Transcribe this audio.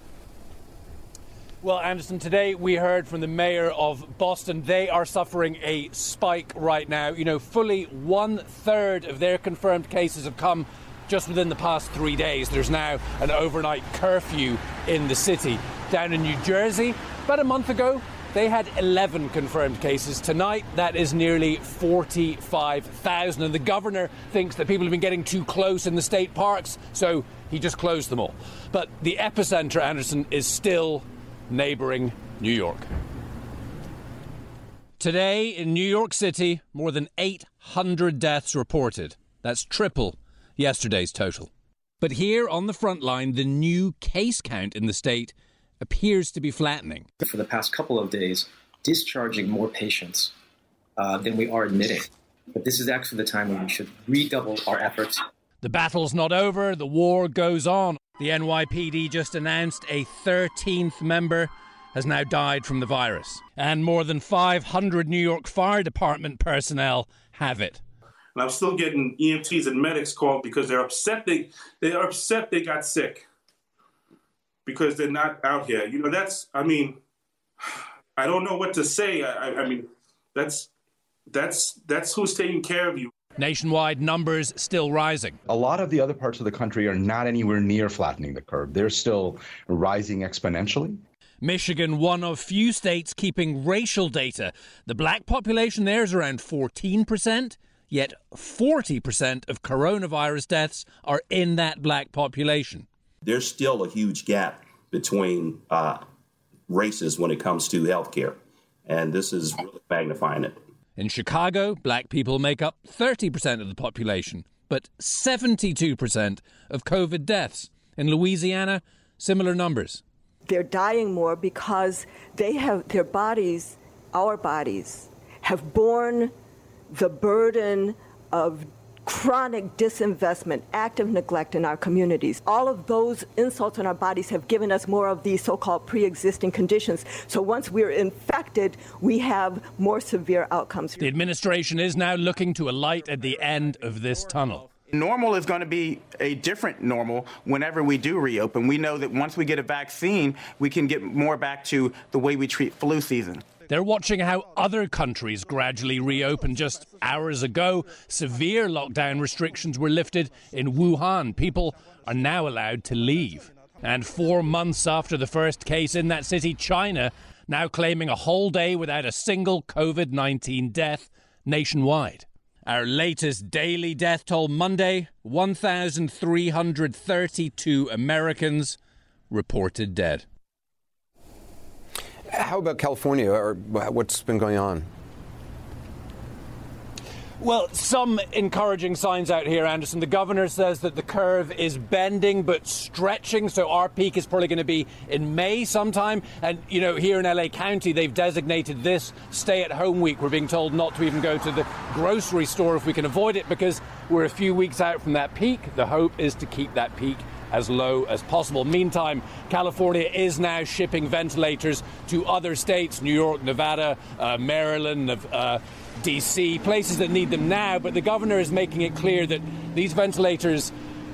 Well, Anderson, today we heard from the mayor of Boston. They are suffering a spike right now. You know, fully one third of their confirmed cases have come just within the past three days. There's now an overnight curfew in the city. Down in New Jersey, about a month ago, they had 11 confirmed cases. Tonight, that is nearly 45,000. And the governor thinks that people have been getting too close in the state parks, so he just closed them all. But the epicenter, Anderson, is still neighboring New York. Today in New York City, more than 800 deaths reported. That's triple yesterday's total. But here on the front line, the new case count in the state appears to be flattening. For the past couple of days, discharging more patients uh, than we are admitting. But this is actually the time when we should redouble our efforts. The battle's not over, the war goes on. The NYPD just announced a 13th member has now died from the virus, and more than 500 New York Fire Department personnel have it. And I'm still getting EMTs and medics called because they're upset they they are upset they got sick because they're not out here. You know, that's I mean, I don't know what to say. I, I mean, that's that's that's who's taking care of you. Nationwide numbers still rising. A lot of the other parts of the country are not anywhere near flattening the curve. They're still rising exponentially. Michigan, one of few states keeping racial data. The black population there is around 14%, yet 40% of coronavirus deaths are in that black population. There's still a huge gap between uh, races when it comes to healthcare, and this is really magnifying it. In Chicago, black people make up 30% of the population, but 72% of COVID deaths. In Louisiana, similar numbers. They're dying more because they have their bodies, our bodies, have borne the burden of chronic disinvestment, active neglect in our communities. All of those insults on our bodies have given us more of these so called pre existing conditions. So once we're infected, we have more severe outcomes. The administration is now looking to a light at the end of this tunnel. Normal is going to be a different normal whenever we do reopen. We know that once we get a vaccine, we can get more back to the way we treat flu season. They're watching how other countries gradually reopen. Just hours ago, severe lockdown restrictions were lifted in Wuhan. People are now allowed to leave. And four months after the first case in that city, China now claiming a whole day without a single COVID 19 death nationwide. Our latest daily death toll Monday 1,332 Americans reported dead. How about California, or what's been going on? Well, some encouraging signs out here, Anderson. The governor says that the curve is bending but stretching, so our peak is probably going to be in May sometime. And, you know, here in LA County, they've designated this stay at home week. We're being told not to even go to the grocery store if we can avoid it because we're a few weeks out from that peak. The hope is to keep that peak as low as possible. Meantime, California is now shipping ventilators to other states New York, Nevada, uh, Maryland, uh, DC, places that need them now. But the governor is making it clear that these ventilators,